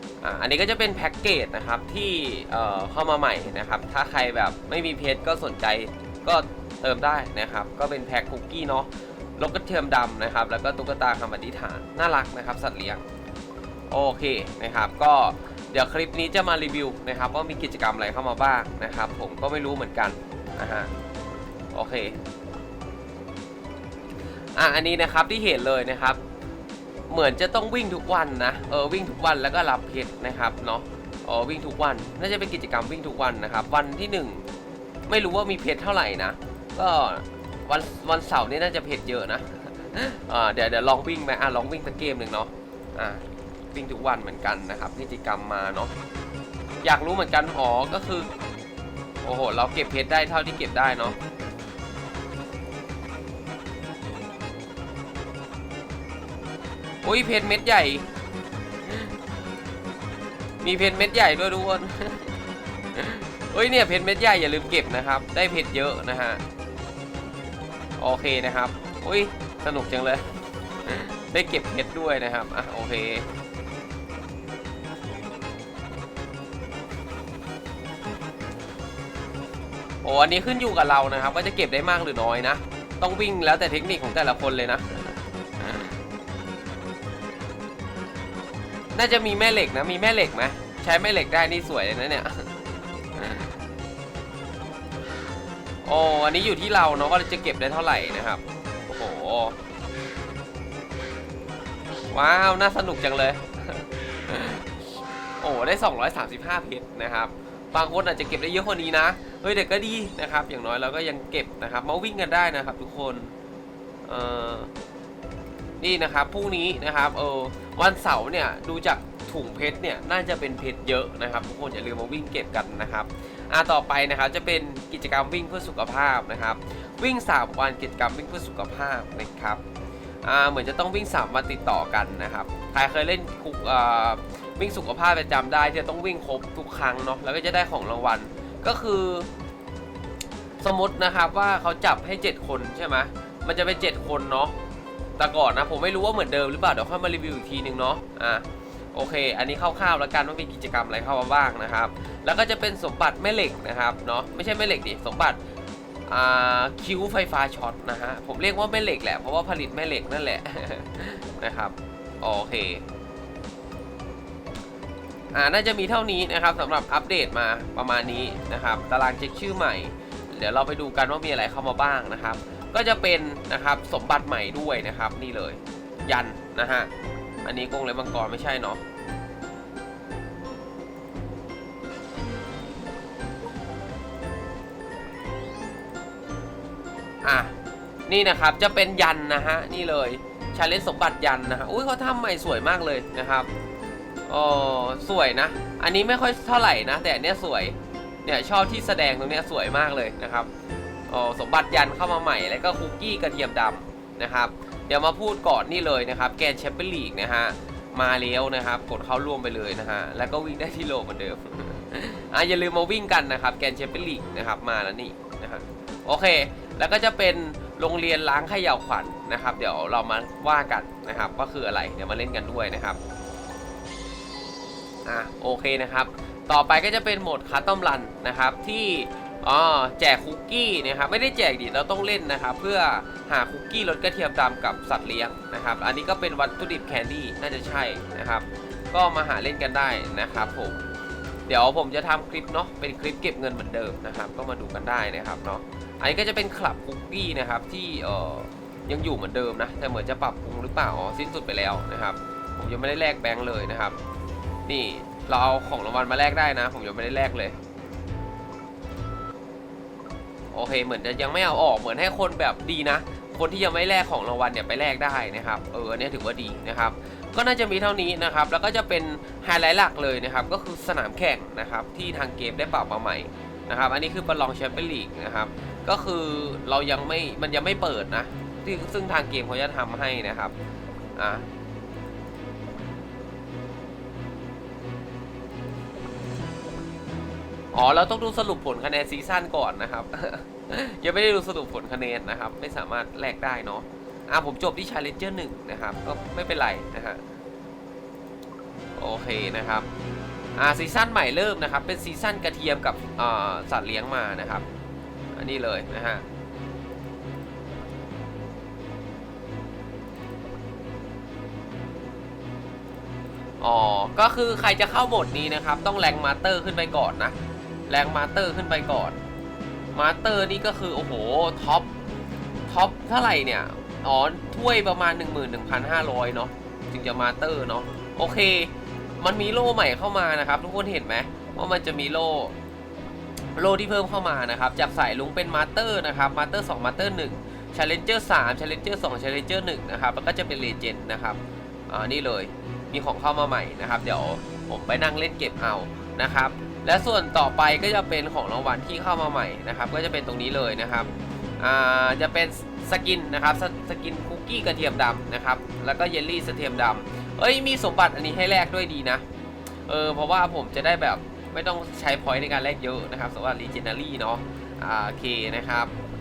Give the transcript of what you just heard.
อ่าอันนี้ก็จะเป็นแพ็กเกจนะครับที่เอ่อเข้ามาใหม่นะครับถ้าใครแบบไม่มีเพจก็สนใจก็เติมได้นะครับก็เป็นแพ็กคุกกี้เนาะลกกระเทียมดำนะครับแล้วก็ตุ๊กตาคำอธิษฐานน่ารักนะครับสัตว์เลี้ยงโอเคนะครับก็เดี๋ยวคลิปนี้จะมารีวิวนะครับว่ามีกิจกรรมอะไรเข้ามาบ้างนะครับ ผมก็ไม่รู้เหมือนกันนะฮะโอเค อะอันนี้นะครับที่เห็นเลยนะครับ เหมือนจะต้องวิ่งทุกวันนะเออวิ่งทุกวันแล้วก็รับเพชรนะครับเนาะอ๋อวิ่งทุกวันน่าจะเป็นกิจกรรมวิ่งทุกวันนะครับ วันที่หนึ่งไม่รู้ว่ามีเพชรเท่าไหร่นะก็วันวันเสาร์นี่น่าจะเพชรเยอะนะอ่าเดี๋ยวเดี๋ยวลองวิ่งไหมอะลองวิ่งสักเกมหนึ่งเนาะอ่าวิ่งทุกวันเหมือนกันนะครับกิจกรรมมาเนาะอยากรู้เหมือนกันอ๋อก็คือโอ้โหเราเก็บเพชรได้เท่าที่เก็บได้เนาะ อุ้ยเพนเม็ดใหญ่ มีเพนเม็ดใหญ่ด้วยทุกคนเฮ้ยเนี่ยเพนเม็ดใหญ่อย่าลืมเก็บนะครับ ได้เพชรเยอะนะฮะโอเคนะครับอุ้ยสนุกจังเลย ได้เก็บเพชรด้วยนะครับอะโอเคโอ้อันนี้ขึ้นอยู่กับเรานะครับว่าจะเก็บได้มากหรือน้อยนะ ต้องวิ่งแล้วแต่เทคนิคของแต่ละคนเลยนะ น่าจะมีแม่เหล็กนะ มีแม่เหล็กไหมใช้แม่เหล็กได้นี่สวยเลยนะเนี่ยโอ้อันนี้อยู่ที่เราเนาะว่าจะเก็บได้เท่าไหร่นะครับ โอ้โห ว้าว น่าสนุกจังเลย โอ้ ได้ 235 เพชรนะครับ บางคนอาจจะเก็บได้เยอะกว่านี้นะ เฮ้ยแต่ก็ดีนะครับ อย่างน้อยเราก็ยังเก็บนะครับ มาวิ่งกันได้นะครับทุกคน เอ่อ นี่นะครับพรุ่งนี้นะครับเออวันเสาร์เนี่ยดูจากถุงเพชรเนี่ยน่าจะเป็นเพชรเยอะนะครับทุกคนอย่าลืมมาวิ่งเก็บกันนะครับอ่าต่อไปนะครับจะเป็นกิจกรรมวิ่งเพื่อสุขภาพนะครับ วิ่ง 3 วันกิจกรรมวิ่งเพื่อสุขภาพนะครับอ่าเหมือนจะต้องวิ่ง 3 วันติดต่อกันนะครับใครเคยเล่นคุกอ่าวิ่งสุขภาพประจำได้ที่จะต้องวิ่งครบทุกครั้งเนาะแล้วก็จะได้ของรางวัลก็คือ สมมตินะครับว่าเขาจับให้ 7 คนใช่ไหมมันจะเป็น 7 คนเนาะ แต่ก่อนนะผมไม่รู้ว่าเหมือนเดิมหรือเปล่าเดี๋ยวค่อยมารีวิวอีกทีนึงเนาะอะโอเค อันนี้คร่าวๆแล้วกันว่ามีกิจกรรมอะไรเข้ามาบ้างนะครับ แล้วก็จะเป็นสมบัติแม่เหล็กนะครับเนาะไม่ใช่แม่เหล็กดิสมบัติอ่าคิวไฟฟ้าช็อตนะฮะผมเรียกว่าแม่เหล็กแหละเพราะว่าผลิตแม่เหล็กนั่นแหละนะครับโอเคอ่าน่าจะมีเท่านี้นะครับสำหรับอัปเดตมาประมาณนี้นะครับ ตารางเช็คชื่อใหม่ เดี๋ยวเราไปดูกันว่ามีอะไรเข้ามาบ้างนะครับ ก็จะเป็นนะครับสมบัติใหม่ด้วยนะครับ นี่เลย ยันนะฮะอันนี้กงเล็บมังกรไม่ใช่เนาะอะนี่นะครับจะเป็นยันนะฮะนี่เลยชาเลนสมบัติยันนะฮะอุ้ยเขาทำใหม่สวยมากเลยนะครับอ๋อสวยนะ อันนี้ไม่ค่อยเท่าไหร่นะ แต่อันเนี้ยสวยเนี่ยชอบที่แสดงตรงเนี้ยสวยมากเลยนะครับ สมบัติยันเข้ามาใหม่ แล้วก็คุกกี้กระเทียมดำนะครับ เดี๋ยวมาพูดก่อนนี่เลยนะครับ แกนแชมเปี้ยนลีกนะฮะ มาแล้วนะครับ กดเข้าร่วมไปเลยนะฮะ แล้วก็วิ่งได้ที่โลเหมือนเดิมอะอย่าลืมมาวิ่งกันนะครับ แกนแชมเปี้ยนลีกนะครับมาแล้วนี่นะฮะโอเค แล้วก็จะเป็นโรงเรียนล้างขยะขวัญนะครับ เดี๋ยวเรามาว่ากันนะครับว่าคืออะไรเดี๋ยวมาเล่นกันด้วยนะครับอะโอเคนะครับ ต่อไปก็จะเป็นโหมดคัสตอมรันนะครับที่ อ๋อแจกคุกกี้นะครับไม่ได้แจกดิเราต้องเล่นนะครับเพื่อหาคุกกี้รสกระเทียมดำกับสัตว์เลี้ยงนะครับ อันนี้ก็เป็นวัตถุดิบแคนดี้น่าจะใช่นะครับ ก็มาหาเล่นกันได้นะครับผมเดี๋ยวผมจะทำคลิปเนาะเป็นคลิปเก็บเงินเหมือนเดิมนะครับ ก็มาดูกันได้นะครับเนาะอันนี้ก็จะเป็นคลับคุกกี้นะครับที่เออยังอยู่เหมือนเดิมนะแต่เหมือนจะปรับปรุงหรือเปล่าอ๋อสิ้นสุดไปแล้วนะครับ ผมยังไม่ได้แลกแบงค์เลยนะครับ นี่เราเอาของรางวัลมาแลกได้นะ ผมยังไม่ได้แลกเลย โอเค เหมือนจะยังไม่เอาออก เหมือนให้คนแบบดีนะ คนที่ยังไม่แลกของรางวัลเนี่ยไปแลกได้นะครับ เออ อันเนี้ยถือว่าดีนะครับ ก็น่าจะมีเท่านี้นะครับ แล้วก็จะเป็นไฮไลท์หลักเลยนะครับ ก็คือสนามแข่งนะครับ ที่ทางเกมได้ปรับมาใหม่นะครับ อันนี้คือประลองแชมเปี้ยนลีกนะครับ ก็คือเรายังไม่ มันยังไม่เปิดนะ ซึ่งทางเกมเขาจะทำให้นะครับ อะ อ๋อเราต้องดูสรุปผลคะแนนซีซั่นก่อนนะครับ ยังไม่ได้ดูสรุปผลคะแนนนะครับ ไม่สามารถแลกได้เนาะอะผมจบที่ Challenger 1 นะครับ ก็ไม่เป็นไรนะฮะโอเคนะครับอ่าซีซั่นใหม่เริ่มนะครับ เป็นซีซั่นกระเทียมกับอ่าสัตว์เลี้ยงมานะครับ อันนี้เลยนะฮะอ๋อ ก็คือใครจะเข้าโหมดนี้นะครับ ต้องแรงมาสเตอร์ขึ้นไปก่อนนะ แรงมาสเตอร์ขึ้นไปก่อน มาสเตอร์นี่ก็คือโอ้โหท็อปท็อปเท่าไหร่เนี่ยอ๋อถ้วยประมาณ 11,500 เนาะถึงจะมาสเตอร์เนาะโอเค มันมีโล่ใหม่เข้ามานะครับ ทุกคนเห็นไหมว่ามันจะมีโล่โล่ที่เพิ่มเข้ามานะครับ จากสายลุงเป็นมาสเตอร์นะครับมาสเตอร์2มาสเตอร์1 Challenger 3 Challenger 2 Challenger 1นะครับแล้วก็จะเป็นเลเจนด์นะครับอ่านี่เลยมีของเข้ามาใหม่นะครับ เดี๋ยวผมไปนั่งเล่นเก็บเอานะครับ และส่วนต่อไปก็จะเป็นของรางวัลที่เข้ามาใหม่นะครับ ก็จะเป็นตรงนี้เลยนะครับจะเป็นสกินนะครับสสกินคุกกี้กระเทียมดำนะครับ แล้วก็เยลลี่กระเทียมดำเอ้ยมีสมบัติอันนี้ให้แลกด้วยดีนะ เออเพราะว่าผมจะได้แบบไม่ต้องใช้พอยต์ในการแลกเยอะนะครับสำหรับรีเจนารี่เนาะอ่าโอเคนะครับ